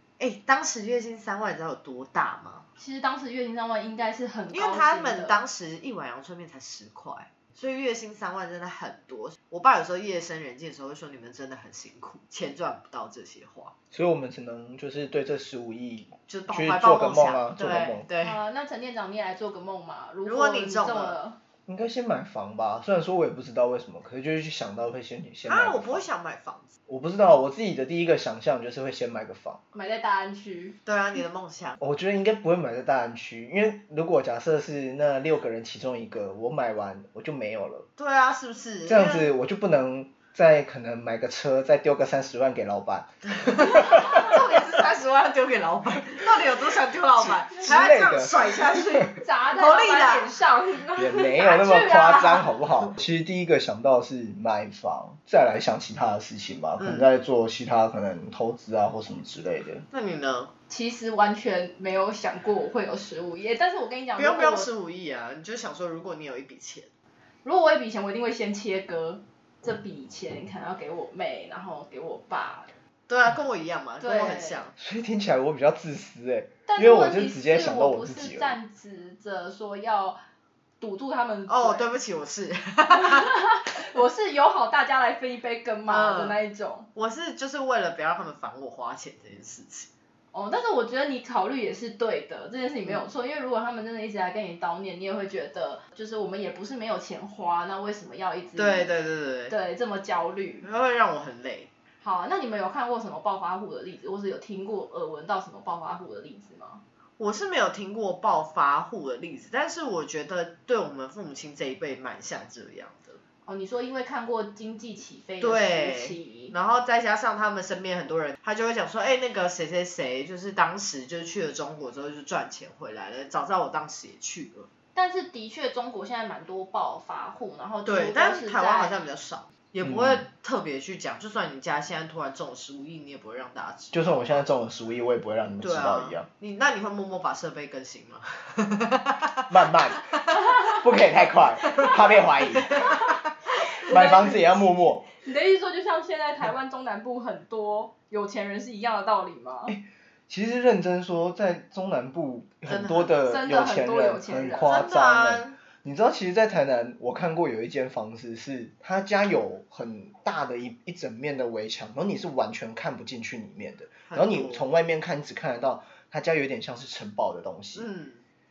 哎，当时月薪三万，你知道有多大吗？其实当时月薪三万应该是很高因为他薪们的当时一碗阳春面才十块，所以月薪三万真的很多。我爸有时候夜深人静的时候会说：“你们真的很辛苦，钱赚不到这些话，所以我们只能就是对这十五亿就是抱去怀做抱个梦梦想。啊做个对梦对，好呃了，那陈店长你也来做个梦嘛。如如果你你中中了了，应该先买房吧。虽然说我也不知道为什么，可是就是去想到会先先买个啊，房。我不会想买房子。我不知道，我自己的第一个想象就是会先买个房。买在大安区。对啊，你的梦想。我觉得应该不会买在大安区，因为如果假设是那六个人其中一个我买完我就没有了，对啊，是不是？这样因为子我就不能再可能买个车再丢个三十万给老板重点是三十万要丢给老 板，到底有多想丢老板？之还要这类样的甩下去？砸在合老理板的脸上， 也没有那打去么啊夸张，好不好？其实第一个想到是买房，再来想其他的事情嗯吧，可能再做其他可能投资啊或什么之类的。那你呢？其实完全没有想过我会有十五亿，但是我跟你讲，不用如不果用我十五亿啊，你就想说，如果你有一笔钱，如果我有一笔钱，我一定会先切割这笔钱，可能要给我妹，然后给我爸。对啊，跟我一样嘛，跟我很对像。所以听起来我比较自私哎、但因为是我问就题直接是想到我我不自己是了站直着说要堵住他们的哦，嘴对不起，我是我是友好大家来分一杯羹嘛的嗯那一种。我是就是为了不要让他们烦我花钱这件事情。哦，但是我觉得你考虑也是对的，这件事情没嗯有错，因为如果他们真的一直来跟你叨念，你也会觉得，就是我们也不是没有钱花，那为什么要一直对对对对嗯对这么焦虑？对，会让我很累。好，那你们有看过什么暴发户的例子，或是有听过耳闻到什么暴发户的例子吗？我是没有听过暴发户的例子，但是我觉得对我们父母亲这一辈蛮像这样的。哦，你说因为看过经济起飞的对时期，然后再加上他们身边很多人，他就会讲说，哎、那个谁谁谁，就是当时就是去了中国之后就赚钱回来了，早知道我当时也去了。但是的确中国现在蛮多暴发户，然后几乎对，都但是台湾好在嗯像比较少。也不会特别去讲。就算你家现在突然中了十五亿，你也不会让大家知道。就算我现在中了十五亿，我也不会让你们知对道啊 一样。，你那你会默默把设备更新 吗？慢慢，不可以太快，怕被怀 疑。买房子也要默默。你的意思说，就像现在台湾中南部很多有钱人是一样的道理吗？哎其实认真说，在中南部很多真的有钱很多有钱很人夸真的张欸啊，你知道，其实，在台南，我看过有一间房子是，他家有很大的一一整面的围墙，然后你是完全看不进去里面的，很然后你多从外面看只看得到他家有点像是城堡的东西，嗯，